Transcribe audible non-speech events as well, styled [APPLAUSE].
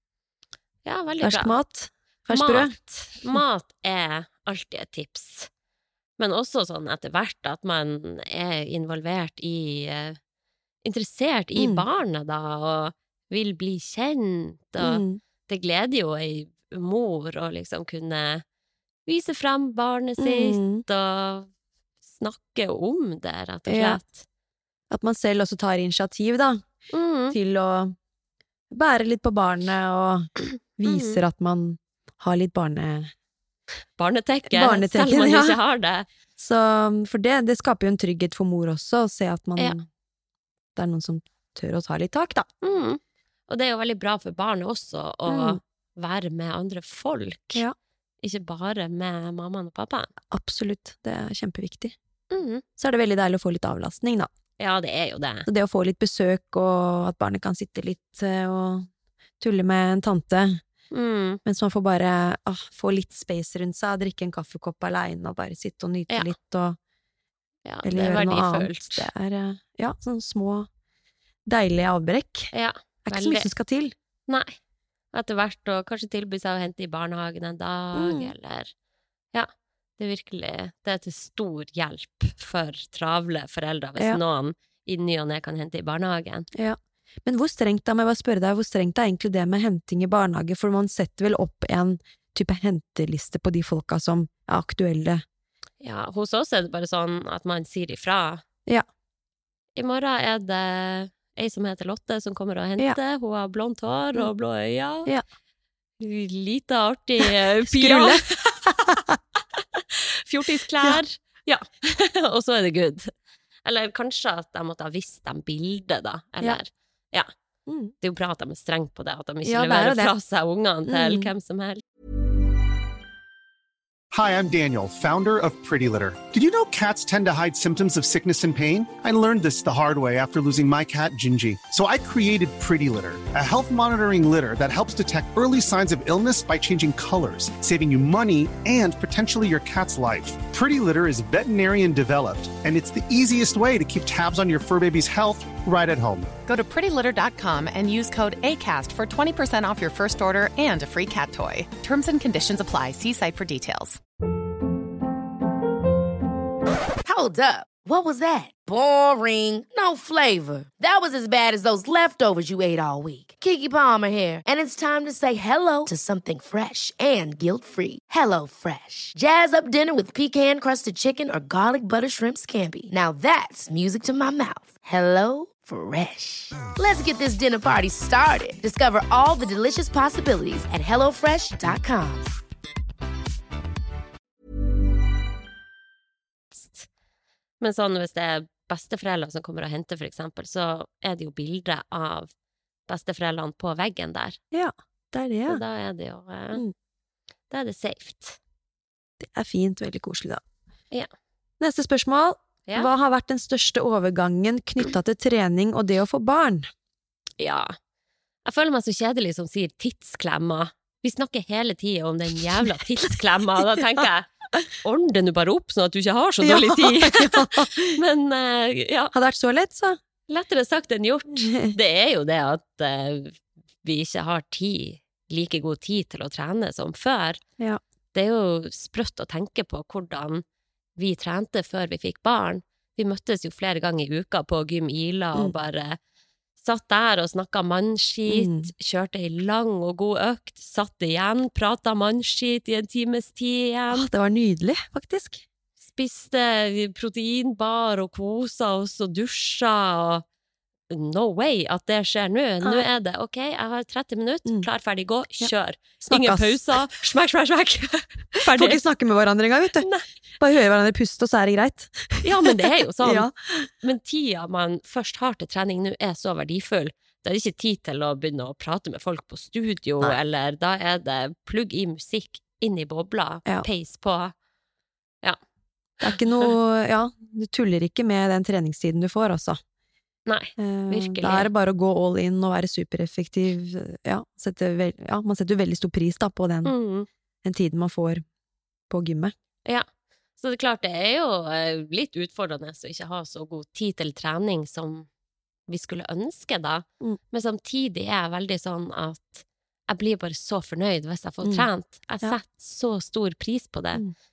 Ja, veldig fersk bra. mat. Ferskt brød. Mat. Mat er alltid et tips. Men også sånn etter hvert at man er involvert i eh, Interessert i Mm. barnet, da, og vil bli kjent, og Mm. det gleder jo ei mor å liksom kunne vise fram barnet sitt, Mm. og snakke om det, rett og Ja. At man selv også tar initiativ, da, Mm. til å bære litt på barnet og viser at man har litt barne... Barnetekken, barnetekken selv om man ja. ikke har det. Så for det, det skaper jo en trygghet for mor også, å se at man Ja. Det er noen som tør å ta litt tak, da. Mm. Og det er jo veldig bra for barnet også å Mm. være med andre folk. Ja. Ikke bare med mammaen og pappaen. Absolutt. Det er kjempeviktig. Mm. Så er det veldig deilig å få litt avlastning, da. Ja, det er jo det. Så det å få litt besøk, og at barnet kan sitte litt eh, og tulle med en tante, Mm. mens man får bare ah, få litt space rundt seg, drikke en kaffekopp aleine og bare sitte og nyte Ja. litt, og Ja, eller er gjøre noe annet. Det er eh, ja, sånne små, deilige avbrekk. Ja, Det er ikke så mye som skal til. nei. Etter hvert å kanskje tilby seg å hente i barnehagen en dag, Mm. eller Ja. Det er virkelig Det er til stor hjelp for travle foreldre hvis Ja. noen i ny og ne kan hente i barnehagen. Men hvor strengt da, må jeg bare spørre deg, hvor strengt er egentlig det med henting i barnehage, for man setter vel opp en type henteliste på de folka som er aktuelle? Ja, hos oss er det bare sånn at man sier ifra. Ja. I morgen er det ei som heter Lotte som kommer og henter. Hun har blondt hår og blå øyne. Mm. Ja. Lita, artig [LAUGHS] pyjamas. [LAUGHS] [LAUGHS] Fjortisklær. Ja. [LAUGHS] og så er det good. Eller kanskje at de måtte ha visst dem bildet, da. Eller ja. Mm. Det er jo bra at de er strenge på det, at de ikke Ja, er leverer fra seg ungene til Mm. hvem som helst. Hi, I'm Daniel, founder of Pretty Litter. Did you know cats tend to hide symptoms of sickness and pain? I learned this the hard way after losing my cat, Gingy. So I created Pretty Litter, a health monitoring litter that helps detect early signs of illness by changing colors, saving you money and potentially your cat's life. Pretty Litter is veterinarian developed, and it's the easiest way to keep tabs on your fur baby's health right at home. Go to prettylitter.com and use code ACAST for 20% off your first order and a free cat toy. Terms and conditions apply. See site for details. Hold up. What was that? Boring. No flavor. That was as bad as those leftovers you ate all week. Kiki Palmer here, and it's time to say hello to something fresh and guilt-free. Hello Fresh. Jazz up dinner with pecan-crusted chicken or garlic butter shrimp scampi. Now that's music to my mouth. Hello Fresh. Let's get this dinner party started. Discover all the delicious possibilities at hellofresh.com. Men sånn hvis det er besteforeldre som kommer og henter, for eksempel, så er det jo bilder av besteforeldrene på veggen der. Ja, det er det, Så da er det jo eh, Mm. Da er det safe. Det er fint, veldig koselig, da. Ja. Neste spørsmål. Ja. Hva har vært den største overgangen knytta til trening og det å få barn? Ja. Jeg føler meg så kjedelig som sier tidsklemma. Vi snakker hele tida om den jævla [LAUGHS] tidsklemma, og da tenker jeg Ordne det nå bare opp, sånn at du ikke har så dårlig tid. [LAUGHS] ja. [LAUGHS] Men uh, ja, Hadde vært så lett, så. lettere sagt enn gjort. Det er jo det at uh, vi ikke har tid, like god tid til å trene som før. Ja. Det er jo sprøtt å tenke på hvordan vi trente før vi fikk barn. Vi møttes jo flere ganger i uka på Gym Ila og Mm. bare satt der og snakka mannskit, Mm. kjørte ei lang og god økt, satt igjen, prata mannskit i en times tid igjen Åh, det var nydelig, faktisk. spiste proteinbar og kosa oss og dusja og No way at det skjer nå. Nå er det OK, jeg har 30 minutter, Mm. klar, ferdig, gå, Ja. kjør. Ingen pauser. Smekk, smekk, smekk. [LAUGHS] Får ikke snakke med hverandre engang, vet du. Nei. Bare høre hverandre puste, og så er det greit. [LAUGHS] Ja, men det er jo [LAUGHS] sånn. Ja. Men tida man først har til trening nå, er så verdifull. Da er det ikke tid til å begynne å prate med folk på studio, Nei. eller da er det plugg i musikk, inn i bobla, Ja. peis på. Det er ikke noe Ja, du tuller ikke med den treningstiden du får, altså. Nei. Eh, Virkelig. Da er det bare å gå all in og være supereffektiv. Ja, sette vel, ja man setter jo veldig stor pris da på den, Mm. den tiden man får på gymmet. Ja. Så det er klart, det er jo eh, litt utfordrende å ikke ha så god tid til trening som vi skulle ønske, da. Mm. Men samtidig er jeg veldig sånn at jeg blir bare så fornøyd hvis jeg får Mm. trent. Jeg Ja. setter så stor pris på det. Mm.